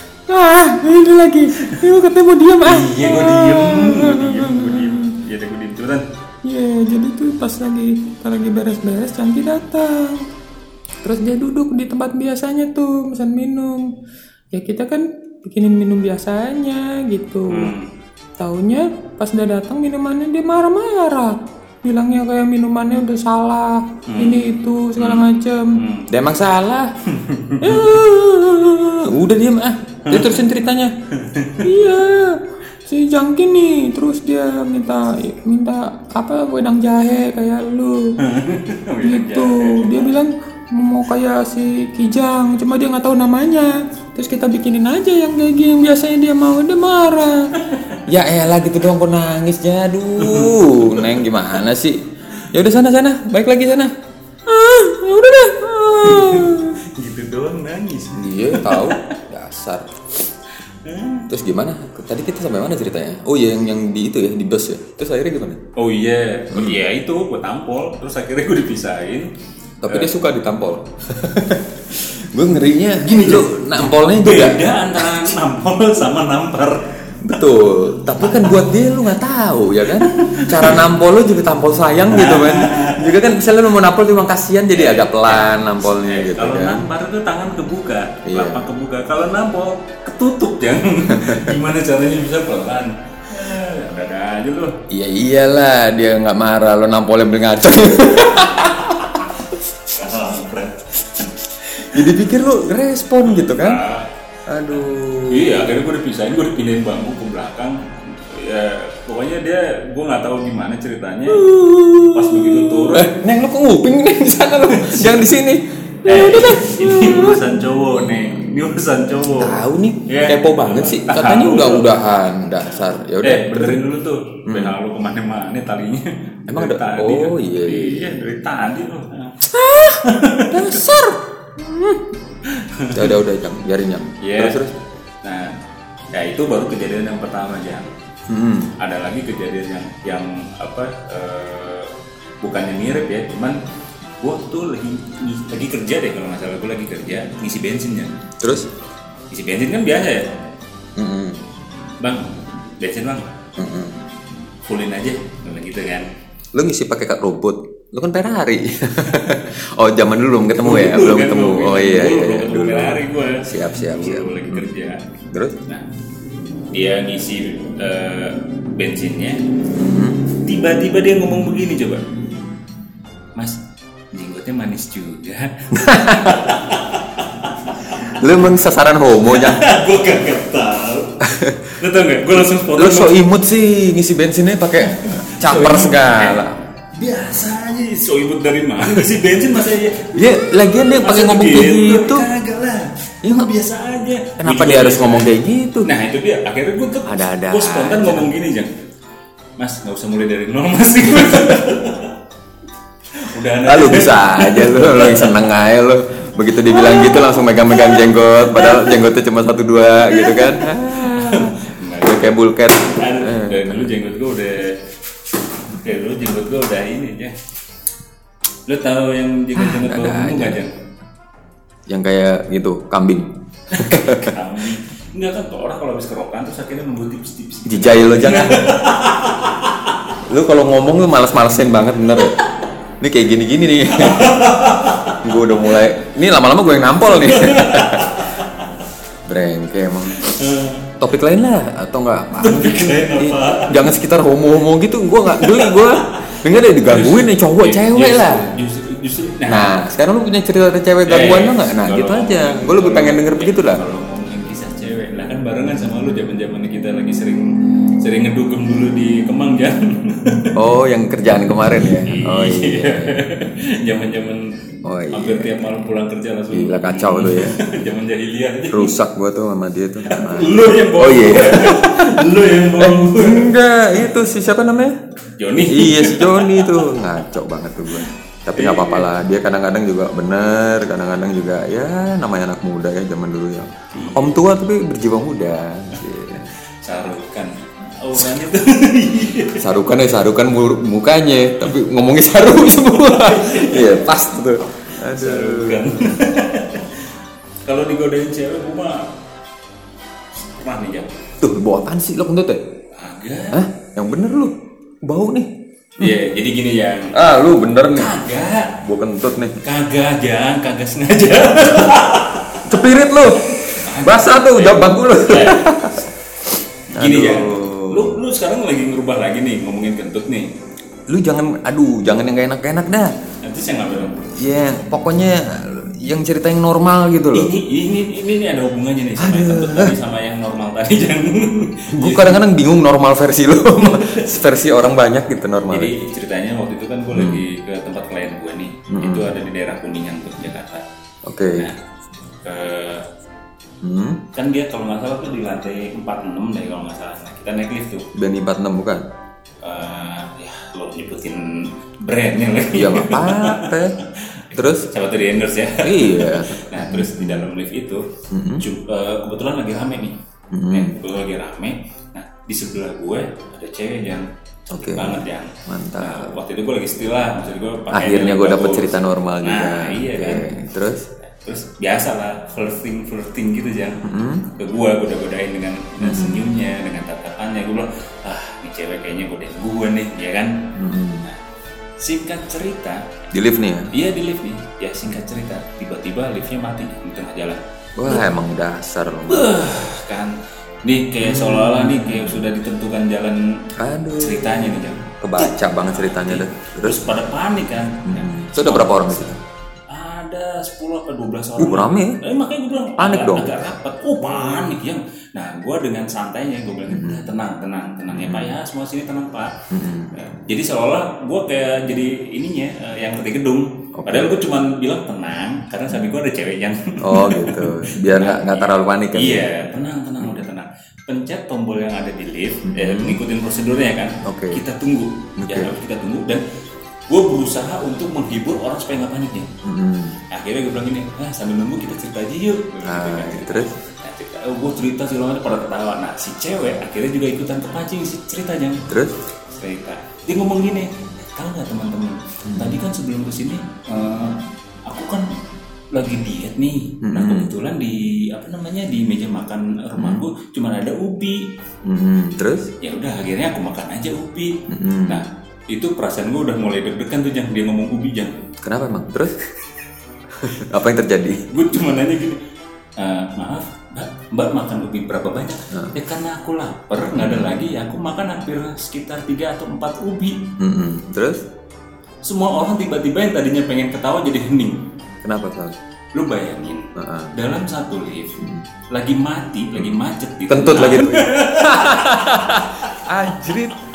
ah ini lagi, ini lu ketemu diam ah. Iya, gue diem, gue diem, gue diem. Iya, deh, gue diem cepetan. Iya, jadi tuh pas lagi pas lagi beres-beres Cangki datang. Terus dia duduk di tempat biasanya tuh pesan minum. Ya kita kan bikinin minum biasanya gitu. Taunya Iya, pas dia datang minumannya dia marah-marah. Bilangnya kayak minumannya udah salah, ini itu segala macem. Dia emang salah. Eh, Udah diem ah. Dia terusin ceritanya. iya si jangki nih terus dia minta minta apa wedang jahe kayak lu gitu dia bilang mau kayak si kijang cuma dia nggak tahu namanya terus kita bikinin aja yang kayak gini yang biasanya dia mau dia marah Ya elah gitu doang kok nangisnya. Aduh, Neng gimana sih? Ya udah sana sana, baik lagi sana. ah ya udah deh ah. Gitu doang nangis. Iya, tahu. Dasar. Terus gimana? Tadi kita sampai mana ceritanya? Oh iya yang yang di itu ya, di bus ya. Terus akhirnya gimana? Hmm. Oh iya, oh iya itu gue tampol. Terus akhirnya gue dipisahin. Eh. Tapi dia suka ditampol. gue ngerinya gini, Jo. Nampolnya juga. nah, Beda antara nampol sama nampar. Betul. Tapi kan buat dia lu nggak tahu ya kan. Cara nampol lu juga tampol sayang gitu kan. Juga kan misalnya lu mau nampol cuma kasihan jadi agak pelan nampolnya Eh, gitu kalau kan. nampar itu tangan kebuka, Iya. lapak kebuka. Kalau nampol ketutup yang gimana caranya bisa pelan? Eh, Ada aja loh. Iya iyalah dia nggak marah lu nampolnya beli ngaco. Kampret. jadi pikir lu Ya respon gitu kan. Aduh. Iya, akhirnya gue dipisahin, gue dipindahin bangku ke belakang. Ya, pokoknya dia, gue nggak tahu gimana ceritanya. Uh. Pas begitu turun, Eh, Neng lu kok nguping nih di sana lu. Jangan di sini. eh, ini urusan cowok nih, Eh, ini urusan cowok. Tahu nih, Iya. kepo banget sih. Katanya Tahu. udah-udahan dasar. Ya udah. Eh, benerin dulu tuh, Hmm. BH lu kemana-mana talinya. Emang Dari ada- tadi kan. oh, iya, iya. Iya, dari tadi loh. dasar Ya Udah udah udah jam, biarin jam. Iya. Terus terus. Nah, ya itu baru kejadian yang pertama Jang. Hmm. Ada lagi kejadian yang yang apa? eh, bukannya mirip ya, cuman gua tuh lagi lagi kerja deh kalau nggak salah gua lagi kerja ngisi bensinnya. Terus. Hmm, Isi bensin kan biasa ya, Mm-mm. bang. Bensin bang. Mm-mm. fullin aja Nah, gitu kan Lu ngisi pakai kak robot. Lu kan Ferrari. oh, zaman dulu belum ketemu ya? Belum kan, ketemu. belum Oh iya gitu. iya Belum iya, ketemu dulu. Ferrari gua. Siap siap siap. Dulu lagi kerja Terus nah dia ngisi eh, bensinnya tiba-tiba dia ngomong begini coba mas jenggotnya manis juga lu emang sasaran ya? homonya. gue Nah, kagak tahu lu tau gak gue langsung foto lu so imut sih ngisi bensinnya pakai caper segala. biasanya so imut dari mana ngisi bensin mas aja Ya, lagian dia pakai ngomong kayak gitu. kagak lah Ya, nggak- biasa aja Kenapa Gitu dia kan. harus ngomong kayak gitu? Nah itu dia, akhirnya gue tuh Ada-ada Gue spontan aja. Kan ngomong gini Jang Mas nggak usah mulai dari nol mas Udah anak Lalu bisa aja lu, lu yang seneng aja lu. Begitu dibilang gitu langsung megang-megang jenggot, padahal jenggotnya cuma satu dua gitu kan. Ah. Lu kayak bulket. Dari dulu jenggot gue udah Dari dulu jenggot gue udah ini Jang Lo tau yang jenggot-jenggot ada bau bungu nggak aja. Jang? Yang kayak gitu, kambing. Kami Enggak kan tuh orang kalau habis kerokan terus akhirnya nunggu tips-tips Jijai lo jangan. lu kalau ngomong lu malas-malesin banget bener ya. Ini kayak gini-gini nih. gue udah mulai. Ini lama-lama gue yang nampol nih. Brengke emang. Topik lain lah atau enggak apa? Hmm. Topik lain Ih, apa? Jangan sekitar homo-homo gitu. Gue nggak geli gue. Dengar deh digangguin nih cowok Justru- cewek lah. Justru, justru, Nah, sekarang lu punya cerita dari cewek gangguan lo nggak? Nah, Kalau- gitu aja. Gue lebih pengen denger begitu lah. Kalau ngomongin kisah cewek, nah kan barengan sama lu zaman zaman kita lagi sering sering ngedugem dulu di Kemang kan. Oh, yang kerjaan kemarin ya. Oh iya. zaman zaman Oh, iya. hampir tiap malam pulang kerja langsung. Gila kacau tuh ya. zaman jahiliyah. rusak gua tuh sama dia tuh lu yang bawa. Oh, iya. lu yang bawa. enggak itu si siapa namanya Joni. iya si Joni tuh ngaco banget tuh gua tapi nggak apa-apa lah dia kadang-kadang juga bener kadang-kadang juga ya namanya anak muda ya zaman dulu ya om tua tapi berjiwa muda Iya. Sarukan. Kan, Orangnya tuh. sarukan ya sarukan mur- mukanya tapi ngomongnya saru semua iya pas tuh aduh Sarukan. Kalau digodain cewek, gua mah pernah nih ya. tuh bawa apaan sih lo kentut ya Agak. Hah? yang bener lu bau nih Iya, jadi gini yang ah lu bener nih Kagak, gua kentut nih kagak jang, kagak sengaja. cepirit lu basah tuh udah bangku lu Gini ya, Aduh. lu lu sekarang lagi ngerubah lagi nih ngomongin kentut nih. lu jangan aduh jangan yang gak enak-enak dah Nanti saya ngambil. ya pokoknya yang cerita yang normal gitu loh Ini ini ini, ini ada hubungannya nih sama yang kentut tadi sama yang normal tadi jang. gue kadang-kadang bingung normal versi lu sama versi orang banyak gitu normal Jadi ceritanya waktu itu kan gue lagi ke tempat klien gue nih, itu ada di daerah Kuningan tuh Jakarta. oke Nah, eh, hmm kan dia kalau nggak salah tuh di lantai 46 deh kalau nggak salah. Nah, kita naik lift tuh. Benny 46 bukan Eh, ya lo nyebutin brandnya lagi. iya nggak apa-apa terus Siapa tadi endorse ya? iya Nah terus di dalam lift itu ju- eh, kebetulan lagi rame nih, Nah, kebetulan lagi rame. Nah di sebelah gue ada cewek yang Oke. cantik banget yang. Mantap. Nah, waktu itu gue lagi setia lah, maksud gue pakaiannya akhirnya gue bagus. dapet cerita normal juga Nah iya Oke. kan. terus Nah, Terus biasa lah flirting flirting gitu jang. Ke gue gue udah godain dengan dengan senyumnya, dengan tatapannya. Gue bilang ah ini cewek kayaknya godain gue nih, ya kan. Nah, singkat cerita di lift nih ya Iya di lift nih. Ya singkat cerita, tiba-tiba liftnya mati di tengah jalan. wah Iya. emang dasar lu Ah, kan, nih kayak seolah-olah nih kayak sudah ditentukan jalan aduh ceritanya nih kan. kebaca banget ceritanya dah Terus pada panik kan. Nah, itu udah berapa orang di situ Ada 10 apa 12 orang. Uh, rame ya? Eh, makanya gue bilang Panik agak, dong. Agak rapat. Oh panik ya. Nah gue dengan santainya gue bilang Mm-hmm. "Udah, tenang tenang tenang ya pak ya semua sini tenang pak. Nah, Jadi seolah-olah gue kayak jadi ininya eh, yang ngerti gedung. Oke. Padahal gue cuma bilang tenang karena samping gue ada cewek yang Oh gitu, biar nggak nggak terlalu panik kan? Iya, tenang, tenang, udah tenang. Pencet tombol yang ada di lift, Hmm. eh, ngikutin prosedurnya kan. Oke. Kita tunggu, ya Oke. harus kita tunggu dan gue berusaha untuk menghibur orang supaya nggak panik nih. Hmm. Akhirnya gue bilang gini, ah sambil nunggu kita cerita aja yuk. Nah, Gitu kan. terus Nah, cerita, gue cerita sih orangnya pada ketawa. Nah si cewek akhirnya juga ikutan terpancing si ceritanya. terus Cerita. Dia ngomong gini, tahu nggak teman-teman? Tadi kan sebelum kesini, eh, aku kan lagi diet nih nah kebetulan di apa namanya di meja makan rumahku cuma ada ubi Mm-mm. Terus? ya udah akhirnya aku makan aja ubi Mm-mm. nah itu perasaan gue udah mulai deg-degan tuh jang dia ngomong ubi jang Kenapa emang? Terus? Apa yang terjadi? gue cuma nanya gini "Eh, maaf mbak, mbak makan ubi berapa banyak ya karena aku lapar nggak ada lagi ya aku makan hampir sekitar 3 atau 4 ubi Mm-mm. Terus? semua orang tiba-tiba yang tadinya pengen ketawa jadi hening Kenapa Sal? lu bayangin Heeh. dalam satu lift lagi mati lagi macet gitu. di Kentut tengah. lagi tuh. Anjrit.